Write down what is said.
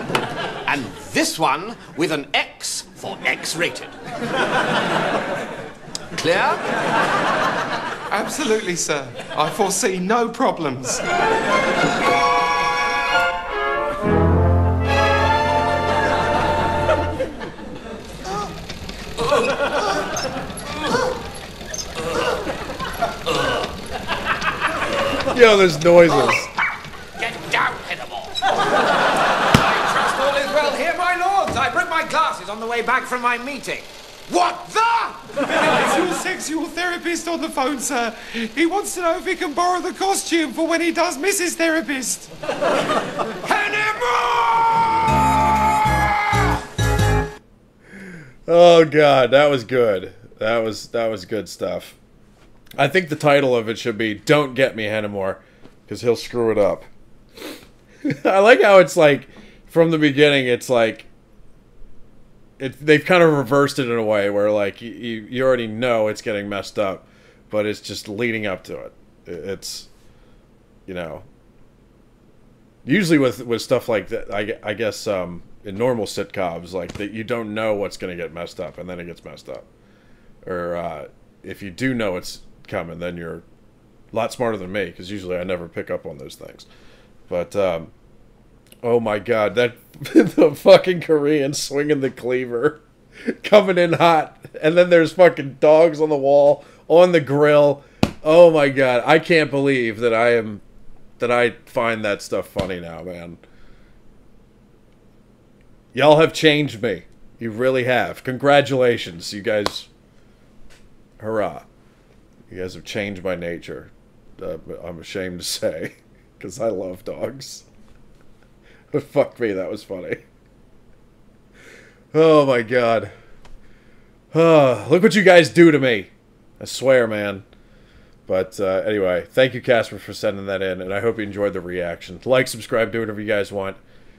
and this one with an X for X rated. Clear? Absolutely, sir. I foresee no problems. Yo, there's noises. Get down, Hennimore. I trust all is well here, my lords. I broke my glasses on the way back from my meeting. What the? It's your sexual therapist on the phone, sir. He wants to know if he can borrow the costume for when he does Mrs. Therapist. Hannibal! Oh god, that was good. That was that was good stuff. I think the title of it should be "Don't Get Me Hennimore," because he'll screw it up. I like how it's like from the beginning. It's like it, they've kind of reversed it in a way where like you, you already know it's getting messed up, but it's just leading up to it. It- It's you know usually with with stuff like that. I, I guess um, in normal sitcoms like that you don't know what's going to get messed up and then it gets messed up, or uh, if you do know it's coming, then you're a lot smarter than me because usually I never pick up on those things. But um, oh my god, that the fucking Korean swinging the cleaver, coming in hot, and then there's fucking dogs on the wall on the grill. Oh my god, I can't believe that I am that I find that stuff funny now, man. Y'all have changed me. You really have. Congratulations, you guys. Hurrah. You guys have changed my nature. Uh, I'm ashamed to say, because I love dogs. But fuck me, that was funny. Oh my god. Oh, look what you guys do to me. I swear, man. But uh, anyway, thank you, Casper, for sending that in, and I hope you enjoyed the reaction. Like, subscribe, do whatever you guys want,